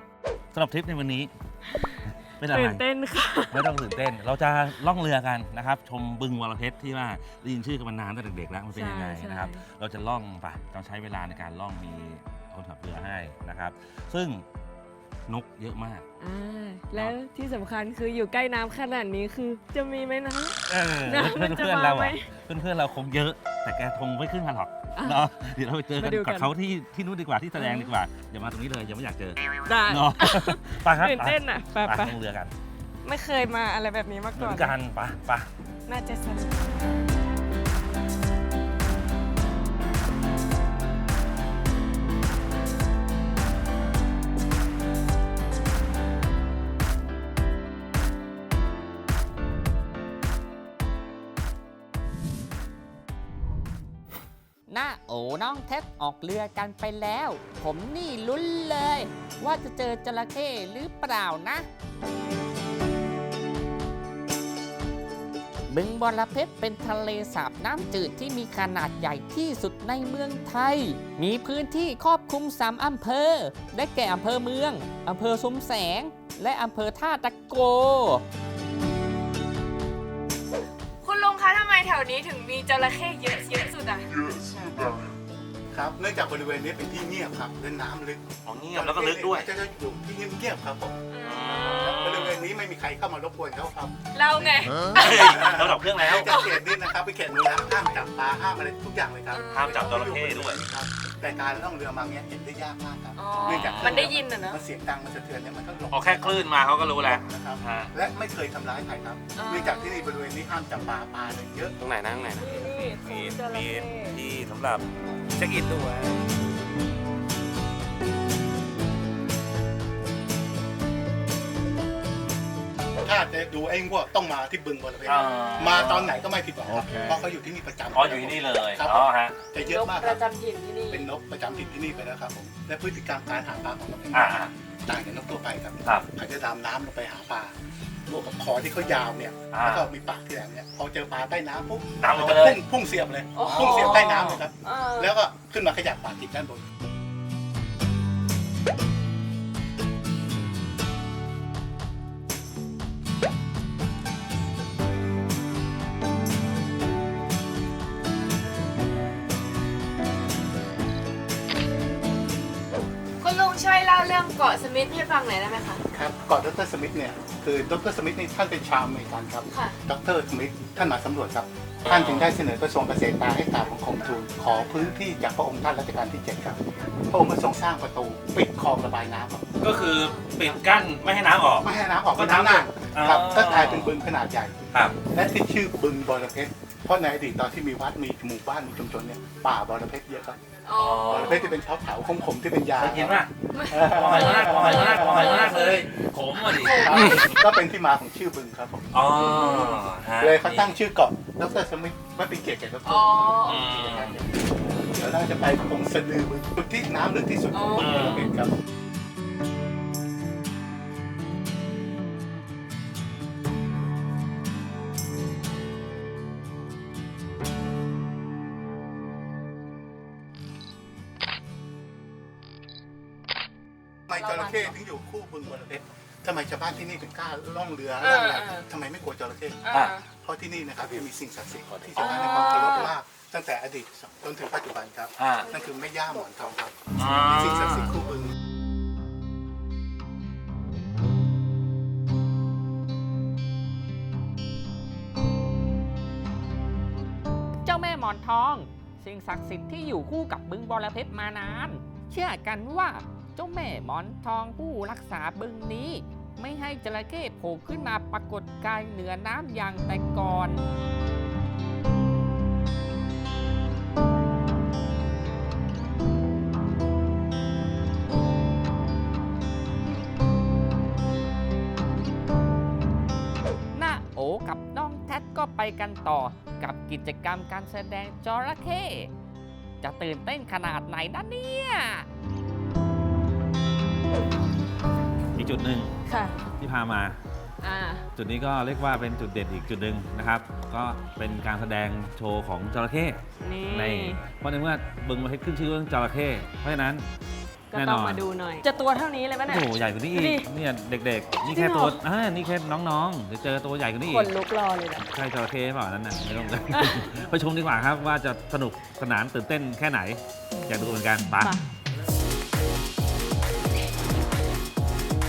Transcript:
สำหรับทริปในวันนี้ เป็นอะไรตื่นเต้นค่ะ ไม่ต้องตื่นเต้น เราจะล่องเรือกันนะครับ ชมบึงวรเพชรที่ว่าได้ยินชื่อกันมานานตั้งแต่เด็กๆแล้วมันเป็นยังไงใช่นะครับ ใช่ เราจะล่องไปต้องใช้เวลาในการล่องมีคนขับเรือให้นะครับ ซึ่ง นกเยอะมาก อ่าแล้วที่สำคัญคืออยู่ใกล้น้ำขนาดนี้คือ จะมีไหมนะ เออน้ำเพื่อนมันจะเพื่อนๆเรามาไหมอะเพื่อนๆเราคงเยอะ แต่แกคงไม่ขึ้นมาหรอกอะเนาะเดี๋ยวเราไปเจอกันมาดูกักับนเขาที่ที่นู้นดีกว่าที่แสดงดีกว่าอย่ามาตรงนี้เลยยังไม่อยากเจอได้เนาะไปครับตื่นไปเต้นอะไปไปไปลงเรือกันไม่เคยมาอะไรแบบนี้มาเหก่มืออนนกันไปไป น่าจะสนุก อน้องแท็ดออกเรือกันไปแล้ว ผมนี่ลุ้นเลย ว่าจะเจอจระเข้หรือเปล่านะ บึงบอระเพ็ดเป็นทะเลสาบน้ำจืดที่มีขนาดใหญ่ที่สุดในเมืองไทย มีพื้นที่ครอบคลุม3อำเภอ ได้แก่อำเภอเมืองอำเภอสมแสง และอำเภอท่าตะโก วนี้ถึงมีจระเข้เยอะเยอะสุดอะครับ เนื่องจากบริเวณนี้เป็นที่เงียบครับและน้ำลึกอ๋อเงียบแล้วก็ลึกด้วย จะอยู่ที่เงียบๆครับผมบริเวณนี้ไม่มีใครเข้ามารบกวนเขาครับ เราไงเราดับเครื่องแล้ว จะเขตนี้นะครับเป็นเขตอนุรักษ์ห้ามจับปลาห้ามอะไรทุกอย่างเลยครับ ห้ามจับจระเข้ด้วย ครับแต่การล่องเรือมาเนี้ยเห็นได้ยากมากครับอ๋อเนื่องจากมันได้ยินอะเนอะมันเสียงดังมันสะเทือนเนี่ยมันก็หลบพอแค่คลื่นมาเขาก็รู้แล้วนะครับฮะและไม่เคยทำร้ายใครครับอ๋อเนื่องจากที่นี่บริเวณนี้ห้ามจับปลาปลาเนี่ยเยอะ ตรงไหนนะตรงไหนนะ มีมีจระมีเข้ที่สำหรับเช็คอินด้วย ถ้าจะดูไอ้พวกต้องมาที่บึงบริเวณอ่ามาตอนไหนก็ไม่ผิดหวังครับโอเค เพราะเขาอยู่ที่นี่ประจำอ๋ออยู่ที่นี่เลยครับอ๋อฮะ จะเยนอะกมากปครัระบจำถิ่นที่นี่เป็นนกประจำถิ่นที่นี่ไปแล้วครับผมและพฤติกรรมการหาปลาของนกเองอ่าต่างจากนกทั่วไปครับครับเขาจะดำน้ำลงไปหาปลาบวกกับคอที่เขายาวเนี่ยอ่าแล้วก็มีปากที่แหลมเนี่ยพอเจอปลาใต้น้ำปุ๊บดำลงไปจะเลย พุ่งพุ่งเสียบเลยโอ้โหพุ่งเสียบใต้น้ำเลยครับอ่าแล้วก็ขึ้นมาขยับปากติดด้านบน สมิธให้ฟังหน่อยได้ไหมคะ ครับก่อนดรสมิธเนี่ยคือดรสมิธนี่ท่านเป็นชาวอเมริกันครับค่ะ ดรสมิธท่านมาสำรวจครับท่านจึงได้เสนอกระทรวงเกษตรมาให้กราบบังคมทูลขอพื้นที่จากพระองค์ท่านรัชกาลที่7ครับพระองค์ก็ทรงสร้างประตูปิดคลองระบายน้ำครับก็คือปิดกั้นไม่ให้น้ำออก ไม่ให้น้ำออกก็ไปทางหน้าอ๋อครับก็กลายเป็นบึงขนาดใหญ่ ครับ และที่ชื่อบึงบอระเพ็ดเพราะในอดีตตอนที่มีวัดมีหมู่บ้านมีชุมชนเนี่ยป่าบอระเพ็ดเยอะครับ อ๋อบอระเพ็ดที่เป็นเท้าเถาขมขมๆที่เป็นยาเคยกินป่ะเอออร่อยมากอร่อยมากอร่อยมากเลยขมอะดิครับก็เป็นที่มาของชื่อบึงครับผมอ๋อฮะเลยเขาตั้งชื่อเกาะดรสมิธว่าเป็นเกียรติแก่ดรอ๋ออืมเดี๋ยวเราจะไปตรงสะดือบึงจุดที่น้ำลึกที่สุดของบึงบอระเพ็ดครับ ไมชาวบ้านที่นี่ถึงกล้าล่องเรือล่องอะไรทำไมไม่กลัวจระเข้อ่า เพราะที่นี่นะครับมีสิ่งศักดิ์สิทธิ์ที่ชาวบ้านให้ความเคารพมากตั้งแต่อดีตจนถึงปัจจุบันครับ อ่า นั่นคือแม่ย่าหมอนทองครับอ่ามีสิ่งศักดิ์สิทธิ์คู่บึง เจ้าแม่หมอนทอง สิ่งศักดิ์สิทธิ์ที่อยู่คู่กับบึงบอระเพ็ดมานาน เชื่อกันว่าเจ้าแม่หมอนทองผู้รักษาบึงนี้ ไม่ให้จระเข้โผล่ขึ้นมาปรากฏกายเหนือน้ำอย่างแต่ก่อนหน้าโอกับน้องแท็ดก็ไปกันต่อกับกิจกรรมการแสดงจระเข้จะตื่นเต้นขนาดไหนนะเนี่ย กจุดหนึ่งค่ะ ที่พามา อ่า จุดนี้ก็เรียกว่าเป็นจุดเด่นอีกจุดหนึ่งนะครับ ก็เป็นการแสดงโชว์ของจระเข้นี่ ในเพราะในเมื่อบึงประเทศขึ้นชื่อเรื่องจระเข้เพราะฉะนั้นก็แน่ต้นองอนมาดูหน่อย จะตัวเท่านี้เลยไหมโอ้เนี่ยโหใหญ่กว่านี้อีดูดิกเนี่ยเด็กๆ นี่จริแค่งเหรอตัวอ่านี่แค่น้องๆเดี๋ยวเจอตัวใหญ่กว่านี้อีขกนลุกรอเลยนะ ใช่จระเข้เปล่านั้นน่ะไม่ต้อง ไปชมดีกว่าครับว่าจะสนุกสนานตื่นเต้นแค่ไหน อยากดูเหมือนกันไปมา